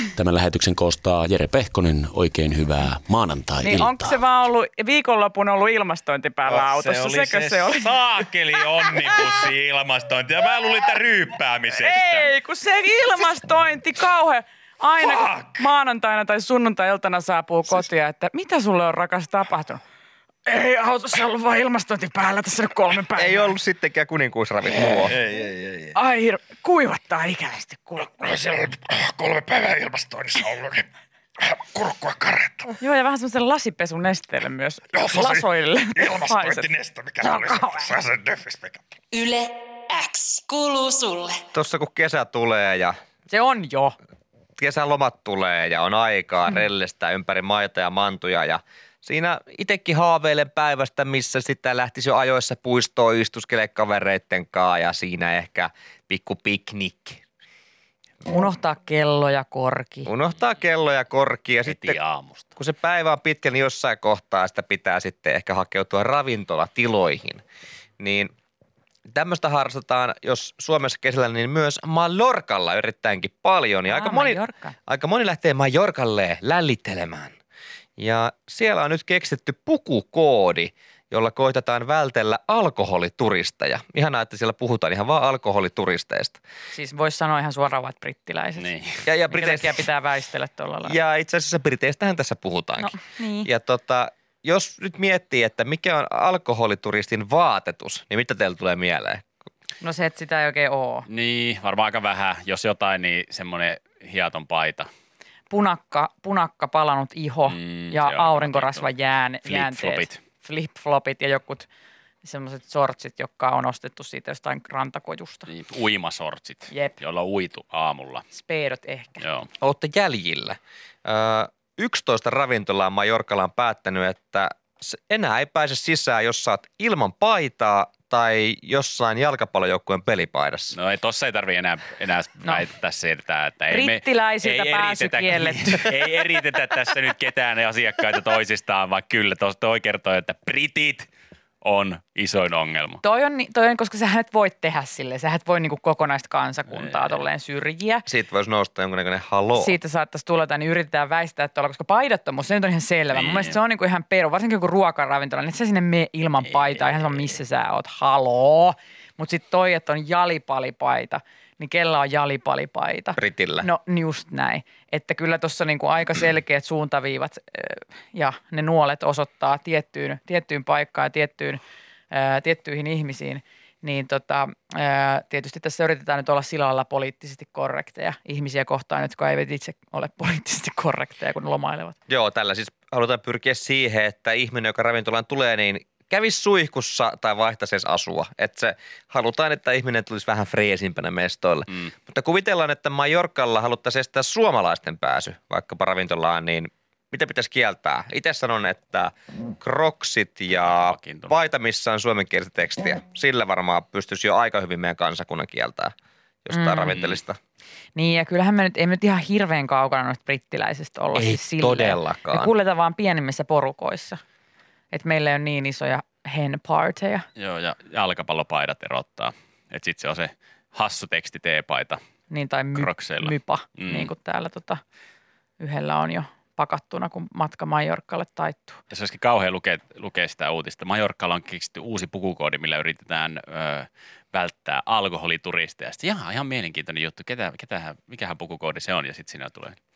Tämän lähetyksen koostaa Jere Pehkonen. Oikein hyvää Niin onko maanantai-iltaa. se vaan ollut, viikonlopun ollut ilmastointi päällä se autossa, oli sekö se, se oli? saakeli onnibussi ilmastointi. Ja mä luulin, että ryyppäämisestä. Ei, kun se ilmastointi kauhe. Aina Fuck! kun maanantaina tai sunnuntai-iltana saapuu kotia, että mitä sulle on rakas tapahtunut? Ei autossa ollut vaan ilmastointi päällä tässä nyt kolme päivää. Ei ollut sittenkään kuninkuusravintoloa. Ei, ei, ei. ei. Ai hir... kuivattaa ikävästi kurkku. No siellä oli kolme päivää ilmastoinnissa ollut, niin kurkkua karetta. Joo, ja vähän semmoisen lasipesun nesteelle myös Joo, se on se lasoille. haiset. Ilmastointinestä, mikä se oli Se on se, se döffis, mikä. Yle X kuuluu sulle. Tuossa kun kesä tulee ja Se on jo. kesälomat tulee ja on Mm. aikaa rellestää ympäri maita ja mantuja ja siinä itsekin haaveilen päivästä, missä sitä lähtisi jo ajoissa puistoon istuskele kavereitten kanssa ja siinä ehkä pikku piknik. Unohtaa kello ja korki. Unohtaa kello ja korki ja sitten Heti aamusta. kun se päivä on pitkä, niin jossain kohtaa sitä pitää sitten ehkä hakeutua ravintolatiloihin. Niin tämmöistä harrastetaan, jos Suomessa kesällä, niin myös Mallorcalla erittäinkin paljon. Ja aika, Aa, moni, Mallorca. aika moni lähtee Mallorcalle lällittelemään. Ja siellä on nyt keksitty pukukoodi, jolla koitetaan vältellä alkoholituristeja. Ihanaa, että siellä puhutaan ihan vaan alkoholituristeista. Siis voisi sanoa ihan suoraan vaan, että brittiläiset. Niin. Ja, ja, Minkä Briteistä, takia pitää väistellä tuolla lailla? ja itse asiassa Briteistähän tässä puhutaankin. niin. Ja tota, jos nyt miettii, että mikä on alkoholituristin vaatetus, niin mitä teillä tulee mieleen? No se, että sitä ei oikein oo. Niin, varmaan aika vähän. Jos jotain, niin semmoinen hiaton paita. Punakka, punakka palanut iho Mm, mm, se ja on aurinkorasva totta. jään, Flip-flopit. jäänteet. Flip-flopit. ja jokut semmoiset sortsit, jotka on ostettu siitä jostain rantakojusta. Niin, uimasortsit, Jep. joilla on uitu aamulla. Speedot ehkä. Joo. Olette jäljillä. Öö, 11 ravintolaa Majorkalla on päättänyt, että s- enää ei pääse sisään, jos saat ilman paitaa tai jossain jalkapallojoukkueen pelipaidassa. No ei, tossa ei tarvi enää, enää no. No. väittää sieltä, että ei Brittiläisiltä ei pääsy eritetä- niin. kielletty. ei eritetä tässä nyt ketään asiakkaita toisistaan, vaan kyllä tuossa toi kertoo, että britit on isoin ongelma. Toi on, ni- toi on, koska sä et voi tehdä sille. Sä et voi niinku kokonaista kansakuntaa tolleen syrjiä. Siitä voisi nousta jonkunnäköinen haloo. Siitä saattaisi tulla jotain, niin yritetään väistää tuolla, koska paidattomuus, se nyt on ihan selvä. Niin. Niin. Mun mielestä se on niinku ihan peru, varsinkin joku ruokaravintola, niin et sä sinne mene ilman paitaa, ihan sama missä sä oot, haloo. Mutta sitten toi, että on jalipalipaita, niin kella on jalipalipaita? Britillä. No niin just näin, että kyllä tuossa niinku aika selkeät suuntaviivat ö, ja ne nuolet osoittaa tiettyyn, tiettyyn paikkaan ja tiettyyn, ö, tiettyihin ihmisiin. Niin tota, ö, tietysti tässä yritetään nyt olla sillä lailla poliittisesti korrekteja ihmisiä kohtaan, jotka eivät itse ole poliittisesti korrekteja, kun ne lomailevat. Joo, tällä siis halutaan pyrkiä siihen, että ihminen, joka ravintolaan tulee, niin kävisi suihkussa tai vaihtaisi edes asua. Että se, halutaan, että ihminen tulisi vähän freesimpänä mestoille. Mm. Mutta kuvitellaan, että Majorkalla haluttaisiin estää suomalaisten pääsy vaikkapa ravintolaan, niin mitä pitäisi kieltää? Itse sanon, että kroksit ja Vakiintunut. paita, missä on suomenkielistä tekstiä, sillä varmaan pystyisi jo aika hyvin meidän kansakunnan kieltää jostain mm. ravintelista. Niin ja kyllähän me nyt, ei me nyt ihan hirveän kaukana noista brittiläisistä olla. Ei siis silleen. todellakaan. Me kuljetaan vaan pienemmissä porukoissa. Että meillä ei ole niin isoja hen parteja. Joo, ja jalkapallopaidat erottaa. Että sit se on se hassu teksti teepaita. Niin, tai my, Crocseilla. mypa, Mm. mm. niin kuin täällä tota, yhdellä on jo pakattuna, kun matka Majorkalle taittuu. Ja se olisikin kauhean lukea, lukea sitä uutista. Majorkalla on keksitty uusi pukukoodi, millä yritetään ö, välttää alkoholituristeja. Sitten jaha, ihan mielenkiintoinen juttu. Ketä, ketähän, mikähän pukukoodi se on? Ja sitten siinä tulee,